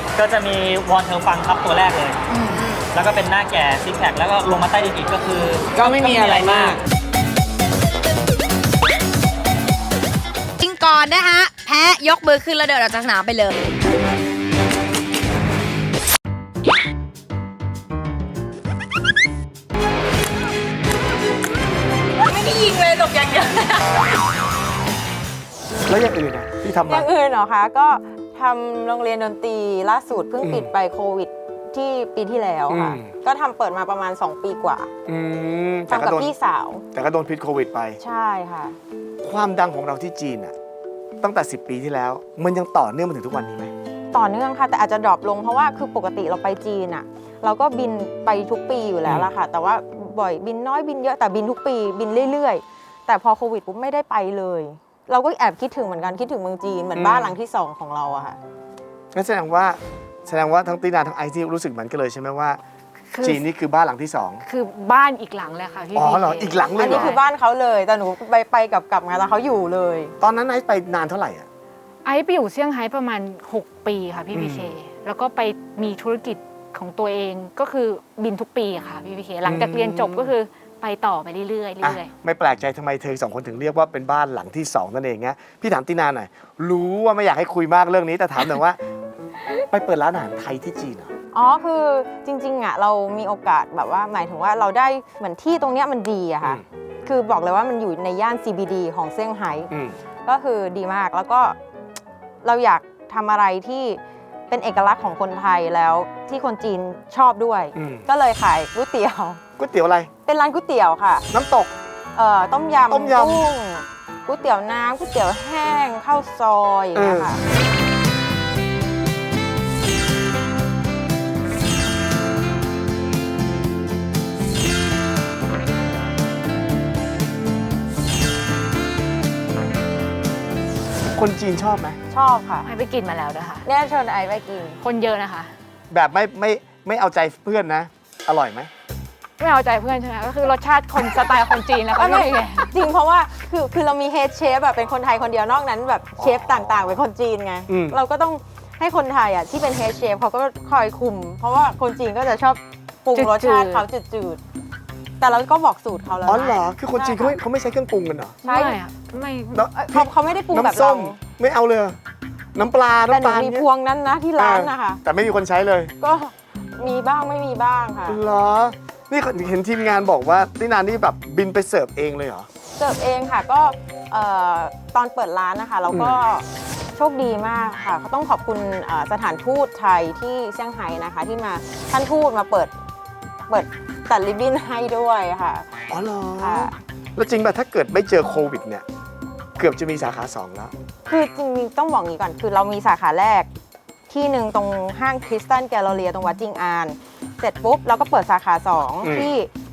ก็จะมีวอนเทอร์ฟังครับตัวแรกเลย แล้วก็เป็นหน้าแก่ซิกแพคแล้วก็ลงมาใต้ดินอีกก็คือ ก็ไม่มีอะไรมากจริงก่อนนะคะแพ้ยกมือขึ้นแล้วเดินออกจากสนามไปเลย แล้วอย่างอื่นอะที่ทำอมา ย่างอื่นเหรอคะ ก็ทำโรงเรียนดนตรีล่าสุดเพิ่งอืมปิดไปโควิดที่ปีที่แล้วค่ะ อืม ก็ทำเปิดมาประมาณ 2 ปีกว่าอืมแต่ทำก็กับโดนพี่สาว แต่ก็โดนพิษโควิดไป ใช่ค่ะ ความดังของเราที่จีนอะตั้งแต่ 10 ปีที่แล้ว มันยังต่อเนื่องมาถึงทุกวันนี้ไหม ต่อเนื่องค่ะแต่อาจจะดรอปลงเพราะว่าคือปกติเราไปจีนอะเราก็บินไปทุกปีอยู่แล้วล่ะค่ะ แต่ว่าบ่อยบินน้อยบินเยอะแต่บินทุกปีบินเรื่อย ๆ แต่พอโควิดปุ๊บไม่ได้ไปเลย เราก็แอบคิดถึงเหมือนกันคิดถึงเมืองจีนเหมือนอืมบ้านหลังที่สองของเราอะค่ะงั้นแสดงว่าแสดงว่าทั้งตีนาทั้งไอที่รู้สึกเหมือนกันเลยใช่ไหมว่า คือจีนนี่คือบ้านหลังที่สอง คือบ้านอีกหลังเลยค่ะพี่อ๋อพีเหรอเคอีกหลังเลอัยนเหรนี้อคือบ้านเขาเลย แต่หนูไปไปกับกลับมาแต่เขาอยู่เลย ตอนนั้นไอซ์ไปนานเท่าไหร่อะ ไอซ์ไปอยู่เซี่ยงไฮ้ประมาณ 6 ปีค่ะพี่พีเคแล้วก็ไปมีธุรกิจของตัวเองก็คือบินทุกปีอะค่ะพี่พีเคหลังจากเรียนจบก็คือ ไปต่อไปเรื่อยๆเรื่อะอยไม่แปลกใจทำไมเธอสองคนถึงเรียกว่าเป็นบ้านหลังที่สองนั่นเองนะพี่ถามตินาหน่อยรู้ว่าไม่อยากให้คุยมากเรื่องนี้แต่ถามหน่อยว่า ไปเปิดร้านอาหารไทยที่จีนเหรอ อ๋อคือจริงๆอะเรามีโอกาสแบบว่าหมายถึงว่าเราได้เหมือนที่ตรงเนี้ยมันดีอะค่ะ อืม คือบอกเลยว่ามันอยู่ในย่าน CBD ของเซี่ยงไฮ้อืม ก็คือดีมากแล้วก็ เราอยากทำอะไรที่ เป็นเอกลักษณ์ของคนไทยแล้วที่คนจีนชอบด้วย อืม ก็เลยขายก๋วยเตี๋ยว ก๋วยเตี๋ยวอะไร เป็นร้านก๋วยเตี๋ยวค่ะ น้ำตก เอ่อต้มยำต้มยำกุ้งก๋วยเตี๋ยวน้ำก๋วยเตี๋ยวแห้งข้าวซอยอย่างเงี้ยเออ ค่ะ คนจีนชอบไหมชอบค่ะๆไอซ์ไปกินมาแล้วด้วยค่ะเนี่ยชวนไอไปกิน คนเยอะนะคะ แบบไม่ไม่ไม่เอาใจเพื่อนนะ อร่อยไหมไม่เอาใจเพื่อนใช่ไหมก็คือรสชาติคนสไตล์คนจีนแล้วก็ไม่พี่ไม่พีเคจริงเพราะว่าคือคือเรามีเฮดเชฟแบบเป็นคนไทยคนเดียวนอกนั้นแบบเชฟต่างๆเป็นคนจีนไงอืมเราก็ต้องให้คนไทยอะที่เป็นเฮดเชฟเขาก็คอยคุม เพราะว่าคนจีนก็จะชอบปรุงรสชาติเขาจืดๆ แต่เราก็บอกสูตรเขาแล้วอ๋อนะเหรอ คือคนจีนเขาไม่เขาไม่ใช้เครื่องปรุงกันเหรอใช่ไม่อะไม่เนอะเอ้ยเขาเขาไม่ได้ปรุงแบบน้ำส้เรามไม่เอาเลยเหรอน้ำปลาแต่หนูน้ำตาลมีเนี่ยพวงนั้นนะที่ร้านนะคะแต่ไม่มีคนใช้เลยก็มีบ้างไม่มีบ้างค่ะเหรอ นี่เห็นทีมงานบอกว่าตินานี่แบบบินไปเสิร์ฟเองเลยเหรอ เสิร์ฟเองค่ะก็เอ่อตอนเปิดร้านนะคะเราก็โชคดีมากค่ะเขาต้องขอบคุณเอ่อสถานทูตไทยที่เซี่ยงไฮ้นะคะ ที่มาท่านทูตมาเปิด เปิดตัดริบบิ้นให้ด้วยค่ะ อ๋อเหรอค่ะ แล้วจริงป่ะถ้าเกิดไม่เจอโควิดเนี่ย เกือบจะมีสาขาสองแล้ว คือจริงๆต้องบอกงี้ก่อนคือเรามีสาขาแรก ที่หนึ่งตรงห้างคริสตันแกลเลอเรียตรงวัดจิงอาน เสร็จปุ๊บเราก็เปิดสาขา อืม 2 ที่